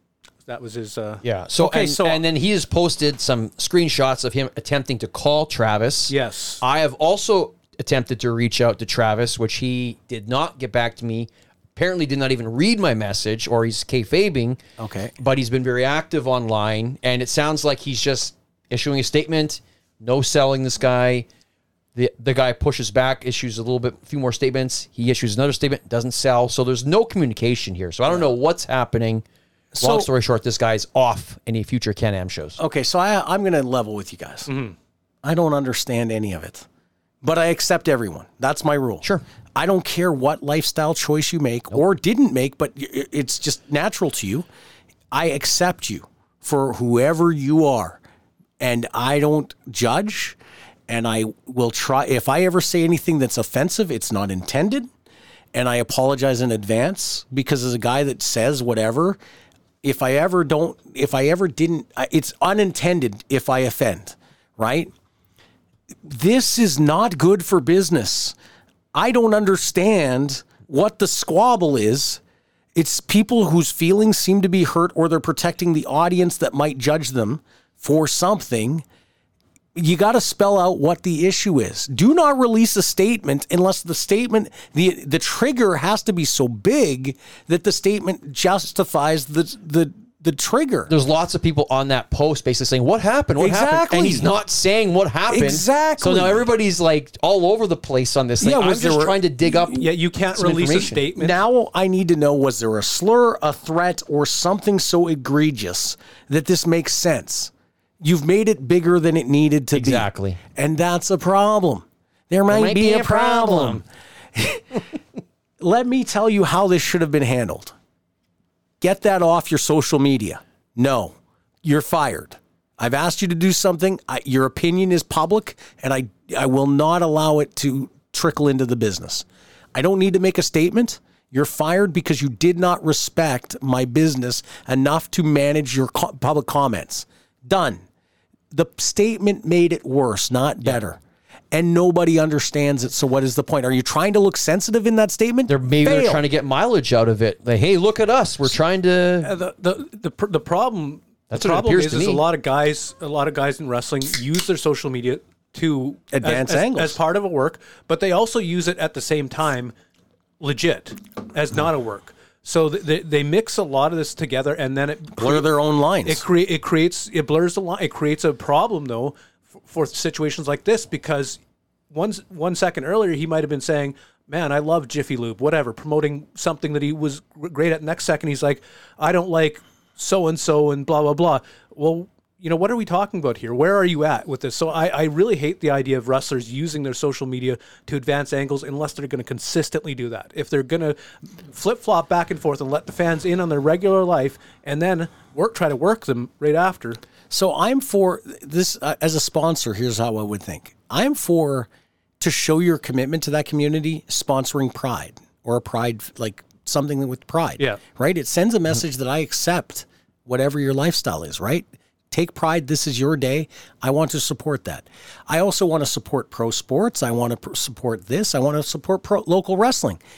That was his. Uh, Yeah. So Okay, and, so- and then he has posted some screenshots of him attempting to call Travis. Yes. I have also attempted to reach out to Travis, which he did not get back to me. Apparently, did not even read my message, or he's kayfabing. Okay. But he's been very active online, and it sounds like he's just issuing a statement. No selling this guy. The, the guy pushes back, issues a little bit, a few more statements. He issues another statement, doesn't sell. So there's no communication here. So I don't know what's happening. So- Long story short, this guy's off any future Can Am shows. Okay, so I, I'm going to level with you guys. I don't understand any of it, but I accept everyone. That's my rule. Sure. I don't care what lifestyle choice you make or didn't make, but y- y- it's just natural to you. I accept you for whoever you are, and I don't judge. And I will try. If I ever say anything that's offensive, it's not intended. and I apologize in advance because as a guy that says whatever, if I ever don't, if I ever didn't, I- it's unintended if I offend, right? This is not good for business. I don't understand what the squabble is. It's people whose feelings seem to be hurt or they're protecting the audience that might judge them for something. You got to spell out what the issue is. Do not release a statement unless the statement the the trigger has to be so big that the statement justifies the the the trigger. There's lots of people on that post basically saying, What happened? What happened? Exactly. And he's not saying what happened. Exactly. So now everybody's like all over the place on this thing. Yeah, I'm was just there- trying to dig up. Yeah, you can't Some release a information. statement. Now I need to know was there a slur, a threat, or something so egregious that this makes sense? You've made it bigger than it needed to be. Exactly. And that's a problem. There might, might be, be a, a problem. problem. Let me tell you how this should have been handled. Get that off your social media. No, you're fired. I've asked you to do something. I, your opinion is public, and I, I will not allow it to trickle into the business. I don't need to make a statement. You're fired because you did not respect my business enough to manage your co- public comments. Done the statement made it worse, not better. And nobody understands it. So what is the point? Are you trying to look sensitive in that statement? They're maybe they're trying to get mileage out of it. Like, hey, look at us. We're trying to. Uh, the the the, pr- the problem That's the what it problem appears is, to is a me. lot of guys a lot of guys in wrestling use their social media to as- Advance as, angles. as part of a work, but they also use it at the same time legit as not a work. So th- they they mix a lot of this together, and then it blur their own lines. it crea- it creates it blurs the line. It creates a problem though for, for situations like this because one s- one second earlier he might have been saying, "Man, I love Jiffy Lube," whatever, promoting something that he was gr- great at. Next second he's like, "I don't like so and so and blah blah blah." Well. You know what are we talking about here? Where are you at with this? So I, I really hate the idea of wrestlers using their social media to advance angles unless they're going to consistently do that. If they're going to flip flop back and forth and let the fans in on their regular life, and then work try to work them right after. so I'm for this uh, as a sponsor. Here's how I would think. I'm for to show your commitment to that community, sponsoring Pride or a Pride like something with Pride. Yeah. Right. It sends a message that I accept whatever your lifestyle is. Right. Take pride. This is your day. I want to support that. I also want to support pro sports. I want to pr- support this. I want to support pro- local wrestling.